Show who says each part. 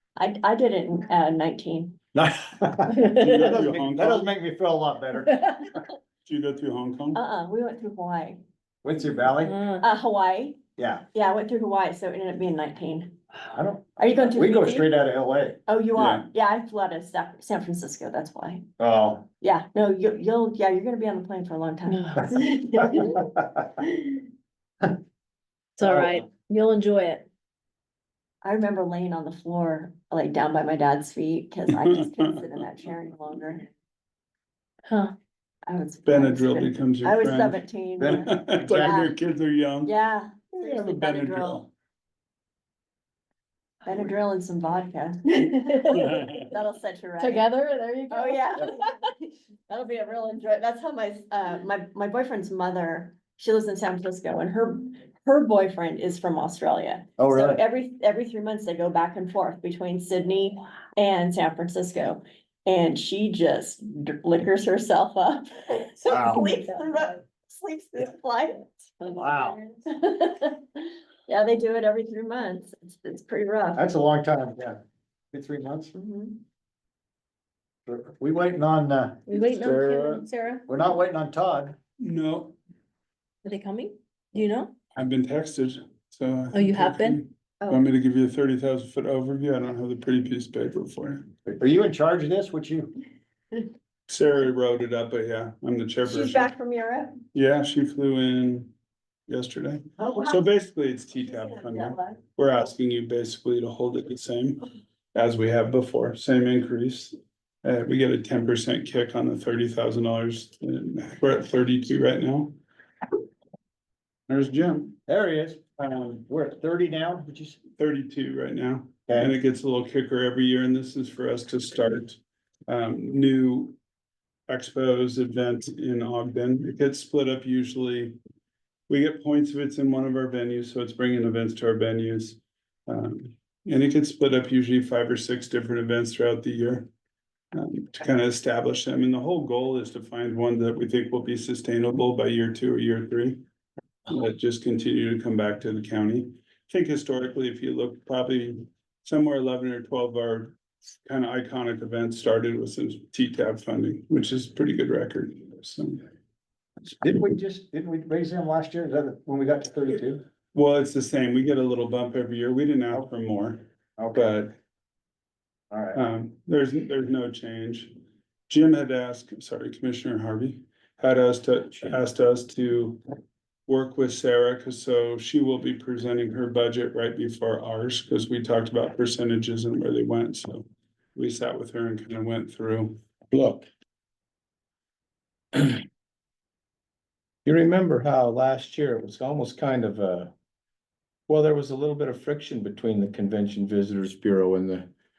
Speaker 1: I, I did it in uh, nineteen.
Speaker 2: go
Speaker 3: That
Speaker 2: through
Speaker 3: doesn't make-
Speaker 2: Hong
Speaker 3: that
Speaker 2: Kong?
Speaker 3: doesn't make me feel a lot better.
Speaker 2: Do you go through Hong Kong?
Speaker 1: Uh-uh, we went through Hawaii,
Speaker 3: Windsor Valley,
Speaker 1: uh, Hawaii.
Speaker 3: yeah,
Speaker 1: Yeah, I went through Hawaii, so it ended up being nineteen.
Speaker 3: I don't,
Speaker 1: Are you going to?
Speaker 3: we go
Speaker 1: Fiji?
Speaker 3: straight out of LA.
Speaker 1: Oh, you are? Yeah, I flew out of Sa- San Francisco, that's why.
Speaker 3: Oh.
Speaker 1: Yeah, no, you, you'll, yeah, you're gonna be on the plane for a long time.
Speaker 4: It's all right. You'll enjoy it.
Speaker 1: I remember laying on the floor, like down by my dad's feet, cause I just couldn't sit in that chair any longer.
Speaker 4: Huh.
Speaker 1: I was. I was
Speaker 2: Benadryl
Speaker 1: fifteen.
Speaker 2: becomes
Speaker 1: I
Speaker 2: your
Speaker 1: was
Speaker 2: friend.
Speaker 1: seventeen.
Speaker 3: Ben-
Speaker 1: yeah.
Speaker 2: It's like when your kids are young.
Speaker 1: Yeah.
Speaker 2: They have a
Speaker 1: seriously,
Speaker 2: Benadryl.
Speaker 1: Benadryl and some vodka. That'll set you right.
Speaker 4: Together, there you go.
Speaker 1: Oh, yeah. That'll be a real enjoy. That's how my, uh, my, my boyfriend's mother, she lives in San Francisco and her, her boyfriend is from Australia.
Speaker 3: Oh,
Speaker 1: So
Speaker 3: really?
Speaker 1: Every, every three months they go back and forth between Sydney and San Francisco. And she just d- liquors herself up. So
Speaker 3: Wow.
Speaker 1: Sleeps through the- sleeps through the flight.
Speaker 3: Wow.
Speaker 1: Yeah, they do it every three months. It's, it's pretty rough.
Speaker 3: That's a long time, yeah. Two, three months.
Speaker 1: Mhm.
Speaker 3: We waiting on, uh,
Speaker 4: We waiting on Kim
Speaker 3: Sarah.
Speaker 4: and Sarah.
Speaker 3: we're not waiting on Todd.
Speaker 2: No,
Speaker 4: Are they coming? Do you know?
Speaker 2: I've been texted, so. I
Speaker 4: Oh, you
Speaker 2: think
Speaker 4: have
Speaker 2: I can-
Speaker 4: been?
Speaker 1: Oh.
Speaker 2: Want me to give you a thirty thousand foot overview? I don't have the pretty piece of paper for you.
Speaker 3: Are you in charge of this? What you?
Speaker 2: Sarah wrote it up, but yeah, I'm the
Speaker 1: She's
Speaker 2: chairperson.
Speaker 1: back from Europe.
Speaker 2: Yeah, she flew in yesterday.
Speaker 1: Oh, wow.
Speaker 2: So basically, it's T-TAP
Speaker 1: She's
Speaker 2: funding.
Speaker 1: jet lag.
Speaker 2: We're asking you basically to hold it the same as we have before, same increase. Uh, we get a ten percent kick on the thirty thousand dollars, we're at thirty-two right now. There's Jim,
Speaker 3: There he is. Um, we're at thirty now, which is,
Speaker 2: thirty-two right now, and
Speaker 3: okay,
Speaker 2: it gets a little kicker every year, and this is for us to start um, new expos event in Ogden. It gets split up usually. We get points if it's in one of our venues, so it's bringing events to our venues. Um, and it gets split up usually five or six different events throughout the year um, to kind of establish them. And the whole goal is to find one that we think will be sustainable by year two or year three. That just continue to come back to the county. I think historically, if you look, probably somewhere eleven or twelve are kind of iconic events started with some T-TAB funding, which is pretty good record. So,
Speaker 3: didn't we just, didn't we raise him last year? Is that when we got to thirty-two?
Speaker 2: well, it's the same. We get a little bump every year. We didn't ask for more,
Speaker 3: Okay,
Speaker 2: but
Speaker 3: all right.
Speaker 2: um, there's, there's no change. Jim had asked, sorry, Commissioner Harvey, had us to, asked us to work with Sarah, because so she will be presenting her budget right before ours, because we talked about percentages and where they went, so we sat with her and kind of went through.
Speaker 5: look. You remember how last year it was almost kind of a, well, there was a little bit of friction between the Convention Visitors Bureau and the,